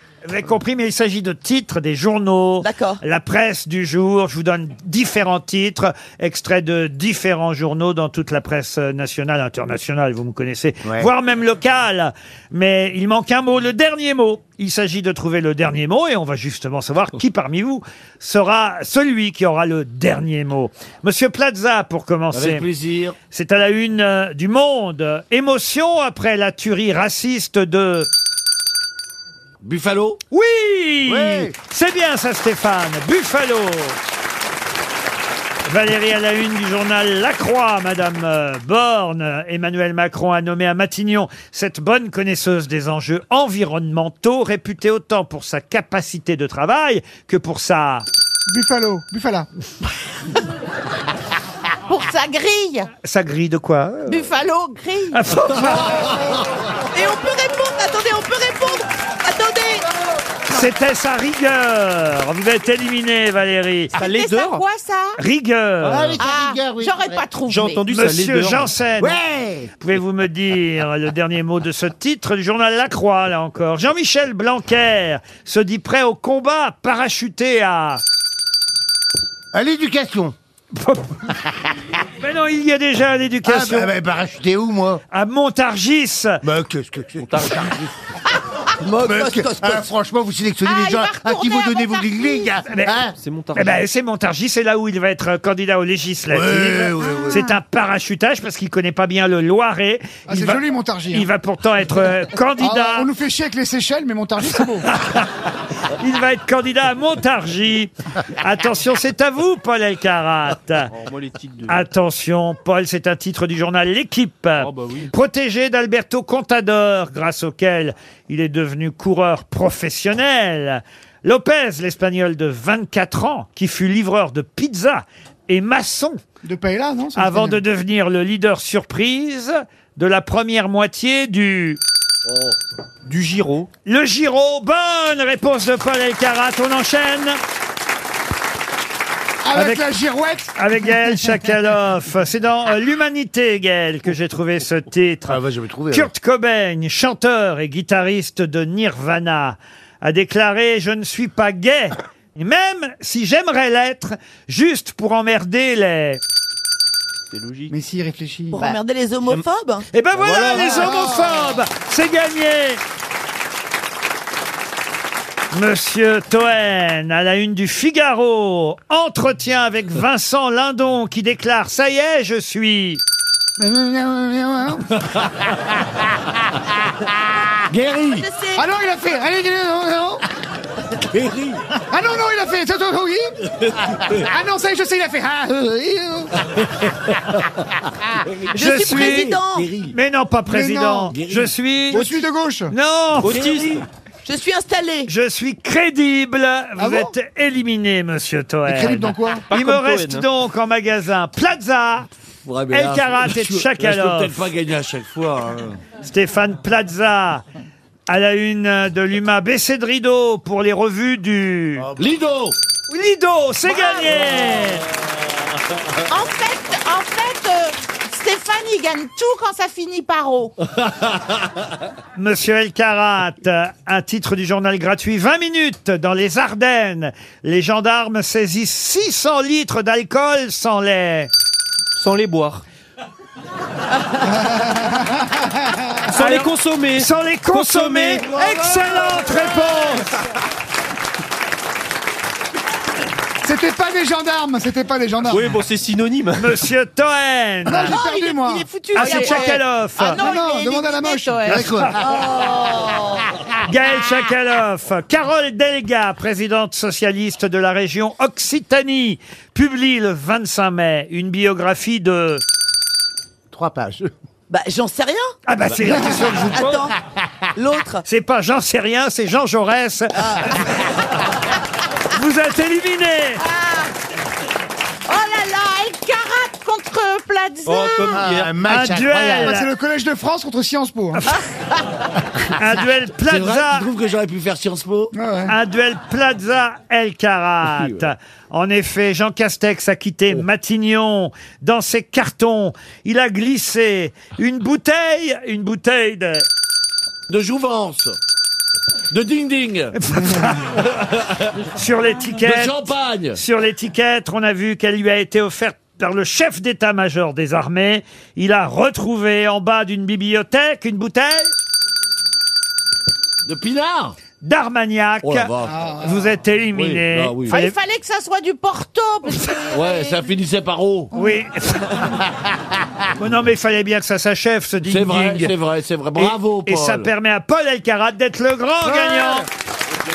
Vous avez compris, mais il s'agit de titres des journaux. D'accord. La presse du jour. Je vous donne différents titres, extraits de différents journaux dans toute la presse nationale, internationale, vous me connaissez, Ouais. voire même locale. Mais il manque un mot, le dernier mot. Il s'agit de trouver le dernier mot et on va justement savoir qui parmi vous sera celui qui aura le dernier mot. Monsieur Plaza, pour commencer. plaisir. C'est à la une euh, du monde. Émotion après la tuerie raciste de... Buffalo Oui Ouais. C'est bien ça Stéphane, Buffalo Valérie à la une du journal La Croix, Madame euh, Borne, Emmanuel Macron a nommé à Matignon cette bonne connaisseuse des enjeux environnementaux, réputée autant pour sa capacité de travail que pour sa... Buffalo, Buffala. Pour sa grille. Sa grille de quoi euh Buffalo, grille. Ah, faut- Et on peut répondre, attendez, on peut répondre. Attendez. C'était sa rigueur Vous êtes éliminée Valérie C'était ça quoi ça Rigueur Ah oui, ta Ah, rigueur, oui. j'aurais Ouais. pas trouvé. Monsieur Janssen, Ouais pouvez-vous me dire le dernier mot de ce titre du journal La Croix, là encore Jean-Michel Blanquer se dit prêt au combat, parachuté à... À l'éducation. Mais non, il y a déjà à Ah, l'éducation. bah, bah, bah, rachetez où, moi À Montargis Bah, qu'est-ce que c'est Mais cos, que- cos, cos. ah, franchement, vous sélectionnez Ah, les il gens va à qui vous donnez retourner à vos ding-ding, hein, Mais- hein C'est mon Eh ben, c'est Montargis, c'est là où il va être candidat aux législatives. Ouais, ouais, ouais. C'est un parachutage parce qu'il connaît pas bien le Loiret. Ah, il c'est va, joli Montargis. hein. Il va pourtant être euh, candidat. Ah, on nous fait chier avec les Seychelles, mais Montargis c'est beau. Il va être candidat à Montargis. Attention, c'est à vous, Paul Elkarat. moi, les titres de. Attention, Paul, c'est un titre du journal L'équipe. bah oui. Protégé d'Alberto Contador, grâce auquel il est devenu coureur professionnel. Lopez, l'espagnol de 24 ans, qui fut livreur de pizza et maçon De Paella, non c'est avant de espagnol. devenir le leader surprise de la première moitié du... Du Giro. Le Giro, bonne réponse de Paul Elkarat, on enchaîne Avec, avec- la girouette avec Gaël Chakalov. C'est dans euh, L'Humanité, Gaël, que j'ai trouvé ce titre. Ah, bah, je vais trouver. alors. Kurt Cobain, chanteur et guitariste de Nirvana, a déclaré Je ne suis pas gay, même si j'aimerais l'être, juste pour emmerder les. C'est logique. Mais si, réfléchis. Pour emmerder les hein. homophobes. Et ben voilà, voilà. les homophobes C'est gagné Monsieur Toen, à la une du Figaro, entretien avec Vincent Lindon qui déclare Ça y est, je suis. Bah. ah Je sais. Ah non, il a fait Allez, non, non, non. Ah non, non, il a fait ça, ça, ça, oui. Ah non, ça y est, je sais, il a fait ah, euh, euh, euh. Je, suis, président. Mais non, pas président. non. Je suis. Je suis de gauche Non Autiste. Je suis installé. Je suis crédible. Vous Ah bon êtes éliminé, monsieur Toen. Et crédible dans quoi Pas Il me comme Toen, reste hein. donc en magasin Plaza, El Karat et Chakalov. pas gagner à chaque fois. hein. Stéphane Plaza à la une de l'UMA. Baissé de rideau pour les revues du... Oh. Lido Lido, c'est gagné En fait, en fait, euh, Stéphane, il gagne tout quand ça finit par O. Monsieur El Karat, un titre du journal gratuit, 20 minutes dans les Ardennes. Les gendarmes saisissent 600 litres d'alcool sans les... Sans les boire. Sans les consommer. sans les consommer. Consommer. Excellente réponse C'était pas des gendarmes, c'était pas des gendarmes. Oui, bon, c'est synonyme. Monsieur Toen Ah, j'ai Oh, il, perdu, est, moi il est foutu. Ah, il c'est est- Tchakalov Ah non, Non, non, il est demande à la éliminé, moche. Toen. Ouais, quoi. Gaël Tchakalov Carole Delga, présidente socialiste de la région Occitanie, publie le 25 mai une biographie de... Trois pages. Bah, j'en sais rien. Ah bah c'est la question que je vous pose. Attends. L'autre. C'est pas j'en sais rien, c'est Jean Jaurès. Vous êtes éliminé Oh là là, El Karat contre Plaza. Oh, comme Un hier. match Un Ah, incroyable. duel. C'est le Collège de France contre Sciences Po. hein. Un duel C'est vrai, Plaza tu trouves que j'aurais pu faire Sciences Po Ah Ouais, ouais. Un duel Plaza El Karat. En effet, Jean Castex a quitté Matignon dans ses cartons. Il a glissé une bouteille, une bouteille de... De Jouvence De Ding Ding sur De l'étiquette. Champagne Sur l'étiquette, on a vu qu'elle lui a été offerte par le chef d'état-major des armées. Il a retrouvé en bas d'une bibliothèque une bouteille De Pinard d'Armagnac. Oh la vache Vous êtes éliminé. Oui, bah oui. Ah, Fallait- il fallait que ça soit du Porto. parce que- Ouais, ça finissait par O. Oui. Mais non, mais il fallait bien que ça s'achève, ce ding C'est vrai, c'est vrai, c'est vrai. Bravo, et, Paul. et ça permet à Paul Elkarat d'être le grand gagnant